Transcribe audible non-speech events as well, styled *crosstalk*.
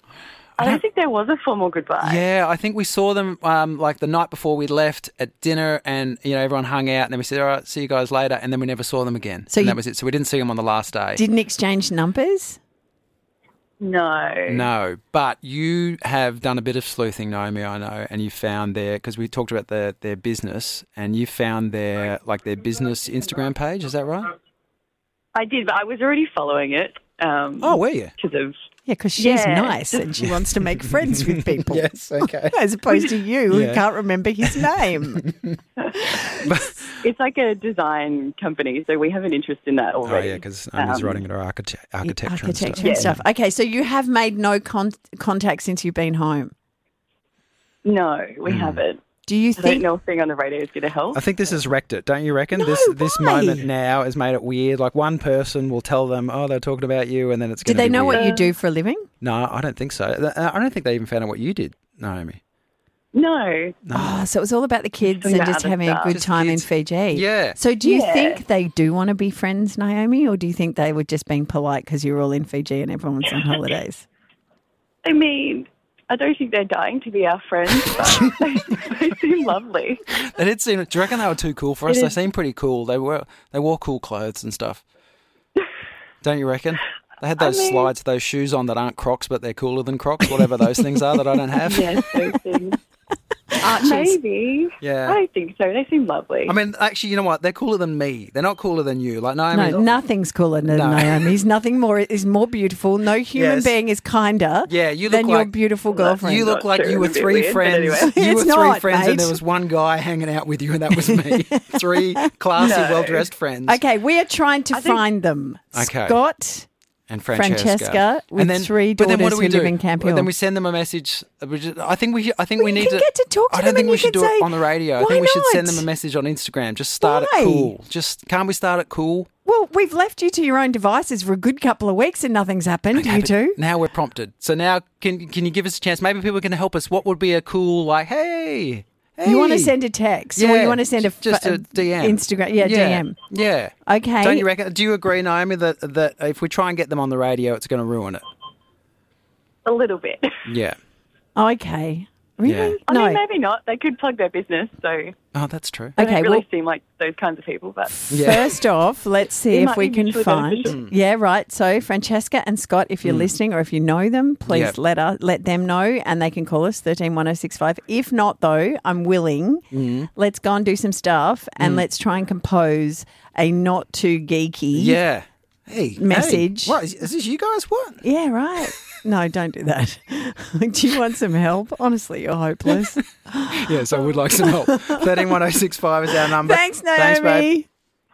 I don't think there was a formal goodbye. Yeah, I think we saw them um, like the night before we left at dinner, and you know everyone hung out, and then we said, "All right, see you guys later," and then we never saw them again. So and you- that was it. So we didn't see them on the last day. Didn't exchange numbers? No. no, but you have done a bit of sleuthing, Naomi. I know, and you found their because we talked about their their business, and you found their like their business Instagram page. Is that right? I did, but I was already following it. Um, Oh, were *laughs* you? Because of. Yeah, because she's Yeah. nice and she wants to make friends *laughs* with people. Okay. As opposed to you, Yeah. who can't *laughs* remember his name. It's like a design company, so we have an interest in that Oh already. yeah, because Naomi's Um, writing her architect- architecture, and stuff. Architecture and stuff. Okay, so you have made no con- contact since you've been home. No, we haven't. Do you I don't think know if being on the radio is going to help. Hmm. I think this has wrecked it, don't you reckon? this this why? moment now has made it weird. Like one person will tell them, "Oh, they're talking about you," and then it's. Did gonna they be know weird. what you do for a living? No, I don't think so. Th- I don't think they even found out what you did, Naomi. No. Oh, so it was all about the kids Doing and the just other having a stuff. good Just time kids. in Fiji. Yeah. So do you Yeah. think they do want to be friends, Naomi, or do you think they were just being polite because you're all in Fiji and everyone's *laughs* on holidays? I mean, I don't think they're dying to be our friends, *laughs* but they, they seem lovely. They did seem. Do you reckon they were too cool for us? They seemed pretty cool. They were. They wore cool clothes and *laughs* stuff. don't you reckon? They had those mean- slides, those shoes on that aren't Crocs, but they're cooler than Crocs, whatever those things are that I don't *laughs* have. Yes, *laughs* those things. Uh, Maybe. Yeah. I don't think so. They seem lovely. I mean, actually, you know what? They're cooler than me. They're not cooler than you. Like No, Naomi. nothing's cooler than No. Naomi's. Nothing more is more beautiful. No human Yes. being is kinder Yeah, you look than your like- beautiful girlfriend. You look Not like sure, you were it'd be three weird, but friends. You anyway. were It's three not, friends, and there mate. was one guy hanging out with you, and that was *laughs* me. three classy, No. well dressed friends. okay, we are trying to I think- find them. Okay. Scott. And Francesca, Francesca with and then, three but then what do daughters we who do? live in Camp Well, Then Hill. we send them a message. We just- I think we. I think Well, we you need can to get to talk to I them don't think and we you should can do it say, on the radio. I "Why think we should send not?" them a message on Instagram. Just start Why? it cool. Just can't we start it cool? Well, we've left you to your own devices for a good couple of weeks and nothing's happened. you But two. Now we're prompted. So now can can you give us a chance? Maybe people can help us. What would be a cool like? Hey, hey. You want to send a text or you want to send a f- just a a DM, Instagram, yeah, DM. yeah. Okay. Don't you reckon? Do you agree, Naomi, that that if we try and get them on the radio, it's going to ruin it? a little bit. Yeah. Okay. Really? Yeah. I No. mean, maybe not. They could plug their business, so they Oh, that's true. okay. don't really Well, seem like those kinds of people. But Yeah. Mm. First off, let's see It if might we be can mutually find. beneficial. Yeah, right. So, Francesca and Scott, if you're listening or if you know them, please Yep. let us, let them know, and they can call us thirteen one zero six five. If not, though, I'm willing. Mm. Let's go and do some stuff, and let's try and compose a not too geeky. Yeah. Hey. hey, Message. what is, is this? You guys? What? Yeah, right. No, don't do that. *laughs* do you want some help? Honestly, *laughs* you're hopeless. Yeah. So we'd like some help. *laughs* Thirteen one zero six five is our number. Thanks, Naomi. Thanks, babe.